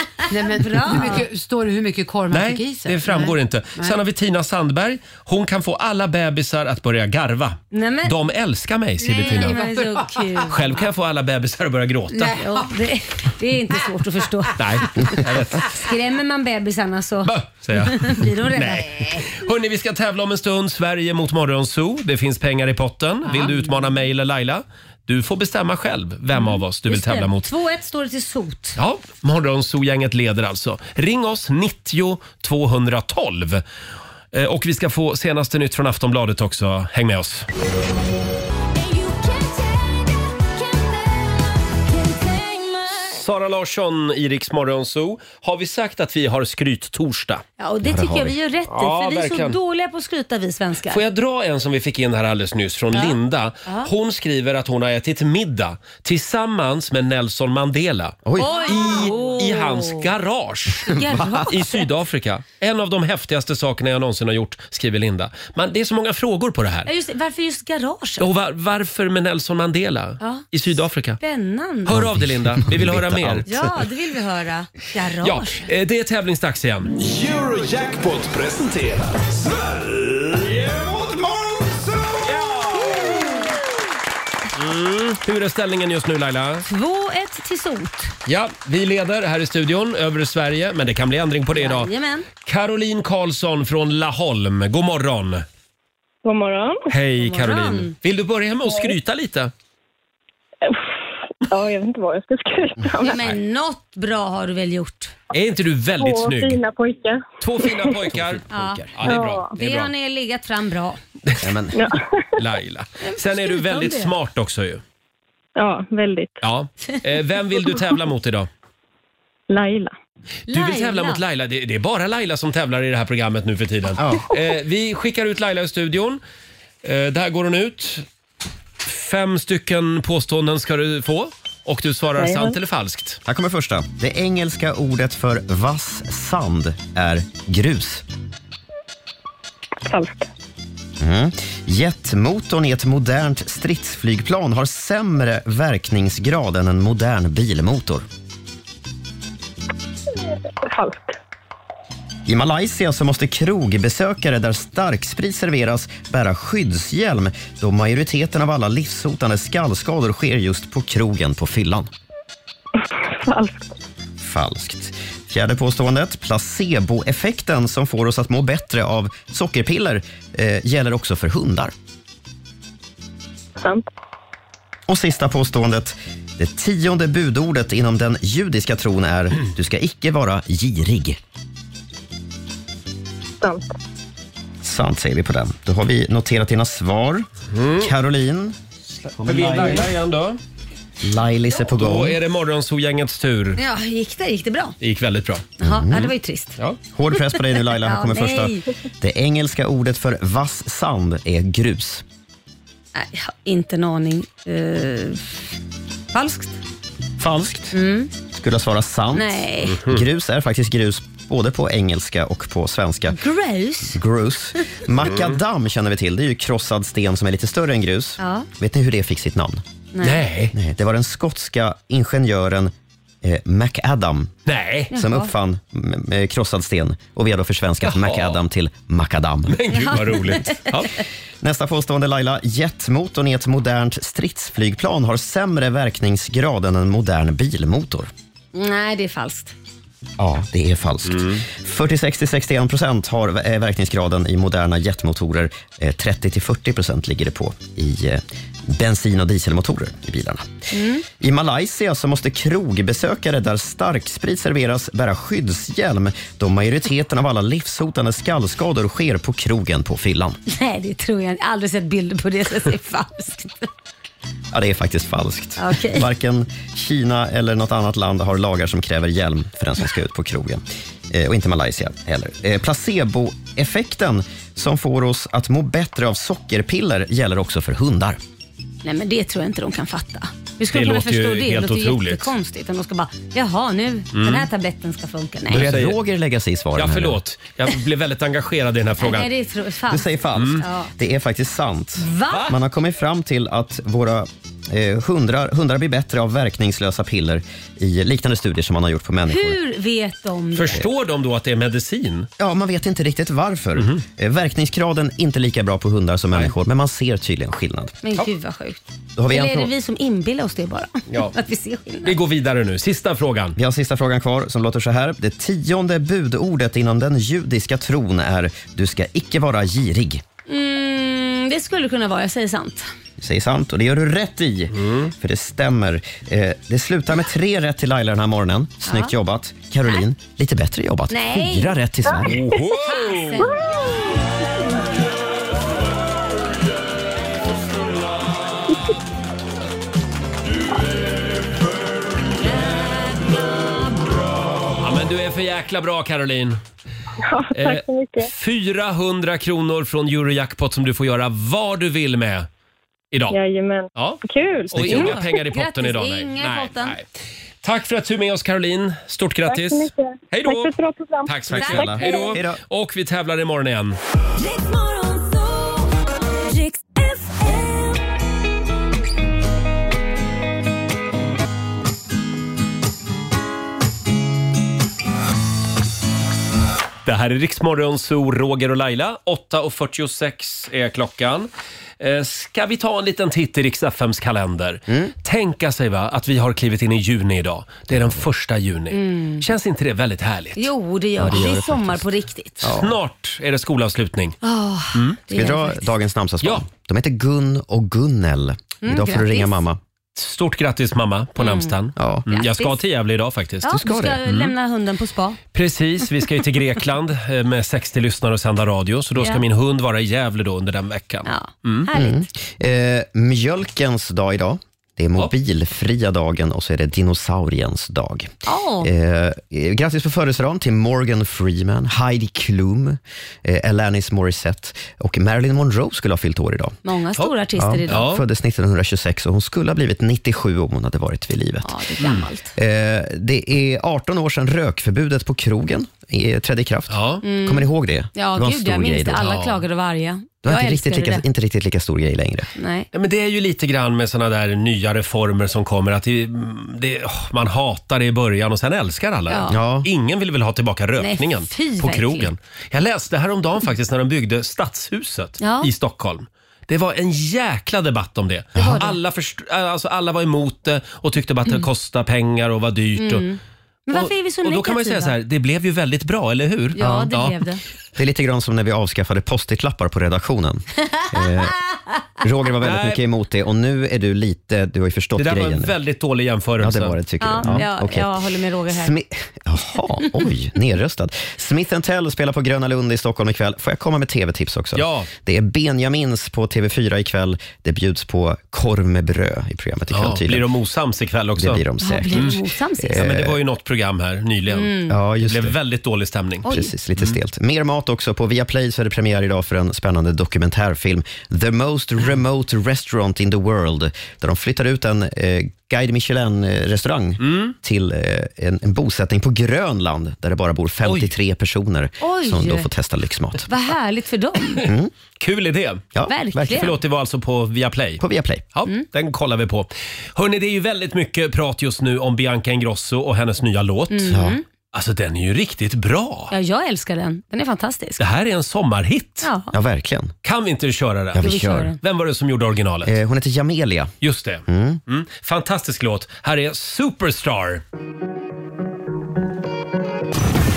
Nej, men, Bra. hur mycket, står det hur mycket korv man fick i Nej, sig? det framgår Nej. inte. Nej. Sen har vi Tina Sandberg. Hon kan få alla bebisar att börja garva. Nej, men- De älskar mig, skriver Nej, Tina. men så kul. Själv kan jag få alla bebisar att börja gråta. Nej, ja, det, det är inte svårt att förstå. Nej, jag vet. Skrämmer man bebisarna så Säger jag. blir de rädda. Nej. Hörni, vi ska tävla om en stund. Sverige mot Morgonzoo. Det finns pengar i potten. Vill du utmana mig eller Laila? Du får bestämma själv vem av oss du vill Mm. Just det. tävla mot. 2-1 står det till sot. Ja, Morgonzoo-gänget leder alltså. Ring oss 90 212. Eh, Och vi ska få senaste nytt från Aftonbladet också. Häng med oss. Sara Larsson, i Rix Morgonzoo. Har vi sagt att vi har skryttorsdag? Ja, och det, Ja, det tycker har jag vi vi. gör rätt i, Ja, för vi är verkligen. så dåliga på att skryta vi svenskar. Får jag dra en som vi fick in här alldeles nyss från Ja. Linda? Ja. Hon skriver att hon har ätit middag tillsammans med Nelson Mandela Oj. i hans garage Garage? i Sydafrika. En av de häftigaste sakerna jag någonsin har gjort, skriver Linda. Men det är så många frågor på det Ja, här. just, det. varför just garage? Och var, varför med Nelson Mandela Ja. i Sydafrika? Spännande. Hör av dig Linda, vi vill höra mer. Ja, det vill vi höra. Garage. Ja, eh, det är tävlingsdags igen. Eurojackpot presenterar Sverige mot Monzo! Mm. Hur är ställningen just nu Laila? 2-1 till sot. Ja, vi leder här i studion över Sverige, men det kan bli ändring på det idag. Jajamän. Caroline Karlsson från Laholm, god morgon. God morgon. Hej God morgon. Caroline. Vill du börja med att skryta lite? Ja, jag vet inte vad jag ska skryta om. Ja, men något bra har du väl gjort? Är inte du väldigt Två snygg? fina pojkar. Två fina pojkar. Ja. Ja, det är bra. Det är har bra. ni legat fram bra. Laila. Sen är du skryta om väldigt det. smart också ju. Ja, väldigt. Ja. Eh, Vem vill du tävla mot idag? Laila. Du vill tävla mot Laila. Det, det är bara Laila som tävlar i det här programmet nu för tiden. Eh, vi skickar ut Laila i studion. Eh, där går hon ut. Fem stycken påståenden ska du få. Och du svarar Jajamän. sant eller falskt. Här kommer första. Det engelska ordet för vass sand är grus. Falskt. Mm. Jetmotorn i ett modernt stridsflygplan har sämre verkningsgrad än en modern bilmotor. Falskt. I Malaysia så måste krogbesökare där starksprit serveras bära skyddshjälm då majoriteten av alla livshotande skallskador sker just på krogen på fyllan. Falskt. Falskt. Fjärde påståendet. Placeboeffekten som får oss att må bättre av sockerpiller eh, gäller också för hundar. Sant. Och sista påståendet. Det tionde budordet inom den judiska tron är du ska icke vara girig. Sant. Sant säger vi på den. Då har vi noterat dina svar. Mm. Caroline. Kommer Laila igen då? Lailis är på gång. Då är det Morgonzoo-gängets tur. Ja, gick det? Gick det bra? Det gick väldigt bra. Jaha, ja, det var ju trist. Mm. Hård press på dig nu Laila. Här Ja, kommer nej. första. Det engelska ordet för vass sand är grus. Nej, jag har inte en aning. Eh, falskt? Falskt. Mm. Skulle jag svara sant? Mhm. Nej. Grus är faktiskt grus både på engelska och på svenska. Gross? Grus. Makadam känner vi till. Det är ju krossad sten som är lite större än grus. Ja. Vet ni hur det fick sitt namn? Nej. Nej. det var den skotska ingenjören eh, MacAdam Nej. som Jaha. uppfann mm, eh, krossad sten och vi har då försvenskat Jaha. MacAdam till Macadam. Men gud, vad roligt. Nästa påstående Laila. Jetmotorn i ett modernt stridsflygplan har sämre verkningsgrad än en modern bilmotor. Nej, det är falskt. Ja, det är falskt. 40-60-61 procent har eh, verkningsgraden i moderna jetmotorer. Eh, 30-40 procent ligger det på i eh, bensin och dieselmotorer i bilarna. I Malaysia så måste krogbesökare där starksprit serveras bära skyddshjälm då majoriteten av alla livshotande skallskador sker på krogen på fyllan. Nej, det tror jag inte. Aldrig sett bilder på det, så jag säger falskt. Ja, det är faktiskt falskt. Okej. Varken Kina eller något annat land har lagar som kräver hjälm för den som ska ut på krogen. Eh, och inte Malaysia heller. Eh, placeboeffekten som får oss att må bättre av sockerpiller gäller också för hundar. Nej, men det tror jag inte de kan fatta. Hur skulle Det de kunna låter ju förstå det? helt det låter otroligt. Mm. jättekonstigt om de ska bara, jaha nu, den här tabletten ska funka. Nej. Du säger- Roger lägga sig i svaren Ja, här nu. förlåt. Jag blev väldigt engagerad i den här frågan. Mm. Nej, det tror jag Du falskt. säger falskt. Ja. Det är faktiskt sant. Va? Man har kommit fram till att våra eh, hundar, hundar blir bättre av verkningslösa piller i liknande studier som man har gjort på människor. Hur vet de det? Förstår de då att det är medicin? Ja, man vet inte riktigt varför. Mhm. Eh, Verkningsgraden är inte lika bra på hundar som människor, men man ser tydligen skillnad. Men gud vad sjukt. Då har vi en Eller är det fråga. vi som inbillar oss det bara? Ja. Att vi ser skillnad. Vi går vidare nu. Sista frågan. Vi har sista frågan kvar som låter så här. Det tionde budordet inom den judiska tron är du ska icke vara girig. Mm, det skulle kunna vara, jag säger sant. Du säger sant och det gör du rätt i, Mm. för det stämmer. Eh, det slutar med tre rätt till Laila den här morgonen. Snyggt Ja. jobbat. Caroline, lite bättre jobbat. Nej. Fyra rätt till Sverige. Fasen. Ja, men du är för jäkla bra Caroline. Ja, Eh, tack så mycket. 400 kronor från Eurojackpot som du får göra vad du vill med idag. Jajamän. Ja. Kul! Och inga pengar i potten idag. Nej. Inga i Nej, potten. nej. Tack för att du är med oss Caroline. Stort grattis. Tack så mycket. Hej då. Tack för ett bra program. Tack så mycket. Tack. snälla. Hej då. Och vi tävlar imorgon igen. Riks FM. Det här är Riksmorgon Zoo, Roger och Laila. 8.46 är klockan. Eh, Ska vi ta en liten titt i Rix FMs kalender? Mm. Tänka sig va, att vi har klivit in i juni idag. Det är den första juni. Mm. Känns inte det väldigt härligt? Jo, det gör Ja, det. Det är det sommar på riktigt. Snart är det skolavslutning. Åh, Mm. Ah, det gör det. dagens namnsdagsbarn? De heter Gun och Gunnel. Mm, Idag får du grattis. ringa mamma. Stort grattis mamma på namnsdagen. Ja. Mm, jag ska Grattis. till Gävle idag faktiskt. Ja, du ska, Mm. lämna hunden på spa. Precis, vi ska ju till Grekland eh, med 60 lyssnare och sända radio. Så då ska Ja. min hund Mm. vara i Gävle då under den veckan. Härligt. Eh, Mm. mjölkens dag idag. Det är mobilfria dagen och så är det dinosauriens dag. Eh, eh, grattis på födelsedagen till Morgan Freeman, Heidi Klum, eh, Alanis Morissette och Marilyn Monroe skulle ha fyllt år idag. Många stora artister Ja, idag. Föddes 1926 och hon skulle ha blivit 97 om hon hade varit vid livet. Ja, det är gammalt. Eh, det är 18 år sedan rökförbudet på krogen eh, trädde i kraft. Mm. Kommer ni ihåg det? Ja, det var en gud stor jag minns grej det. då. Alla klagade över arga. Det var jag inte riktigt, älskade lika, inte riktigt lika stor grej längre. det. Nej. Ja, men det är ju lite grann med såna där nya reformer som kommer att det, det, åh, man hatar det i början och sen älskar alla Ja. det. Ingen vill väl ha tillbaka rökningen Nej, fy, på verkligen. krogen. Jag läste häromdagen faktiskt när de byggde Stadshuset Ja. i Stockholm. Det var en jäkla debatt om det. Alla, först, alltså alla var emot det och tyckte bara att det Mm. kostade pengar och var dyrt. Och, Mm. Men varför är vi så och negativa? då kan man ju säga så här, det blev ju väldigt bra, eller hur? Ja, det blev det. Det är lite grann som när vi avskaffade post-it-lappar på redaktionen. Eh, Roger var väldigt Nej. mycket emot det och nu är du lite, du har ju förstått Det där var grejen. en nu. väldigt dålig jämförelse. Ja, det var det tycker Ja, du. Ja, jag, okej. jag håller med Roger här. Smi- Jaha, oj, nedröstad. Smith Tell spelar på Gröna Lund i Stockholm ikväll. Får jag komma med tv-tips också? Ja. Det är Benjamins på TV4 ikväll. Det bjuds på korv med bröd i programmet ikväll Ja, blir tydligen. de osams ikväll också? Det blir de Ja, säkert. Eh. blir de Mm. osams ikväll? ja, men det var ju något program här nyligen. Mm. Ja, just det blev det. väldigt dålig stämning. Precis, lite Mm. stelt. Mer mat också. På Viaplay så är det premiär idag för en spännande dokumentärfilm. The most remote restaurant in the world. Där de flyttar ut en eh, Guide Michelin-restaurang Mm. till eh, en, en bosättning på Grönland där det bara bor 53 personer Oj. som då får testa lyxmat. Vad härligt för dem. Mm. Kul idé. Ja, Verkligen. verkligen. Förlåt, det var alltså på Viaplay? På Viaplay. Ja, den kollar vi på. Hörni, det är ju väldigt mycket prat just nu om Bianca Ingrosso och hennes nya låt. Mm. Ja. Alltså den är ju riktigt bra. Ja, jag älskar den. Den är fantastisk. Det här är en sommarhit. Ja. verkligen. Kan vi inte köra den? Ja, vi kör. Vem var det som gjorde originalet? Eh, hon heter Jamelia. Just det. Mm. Fantastisk låt. Här är Superstar.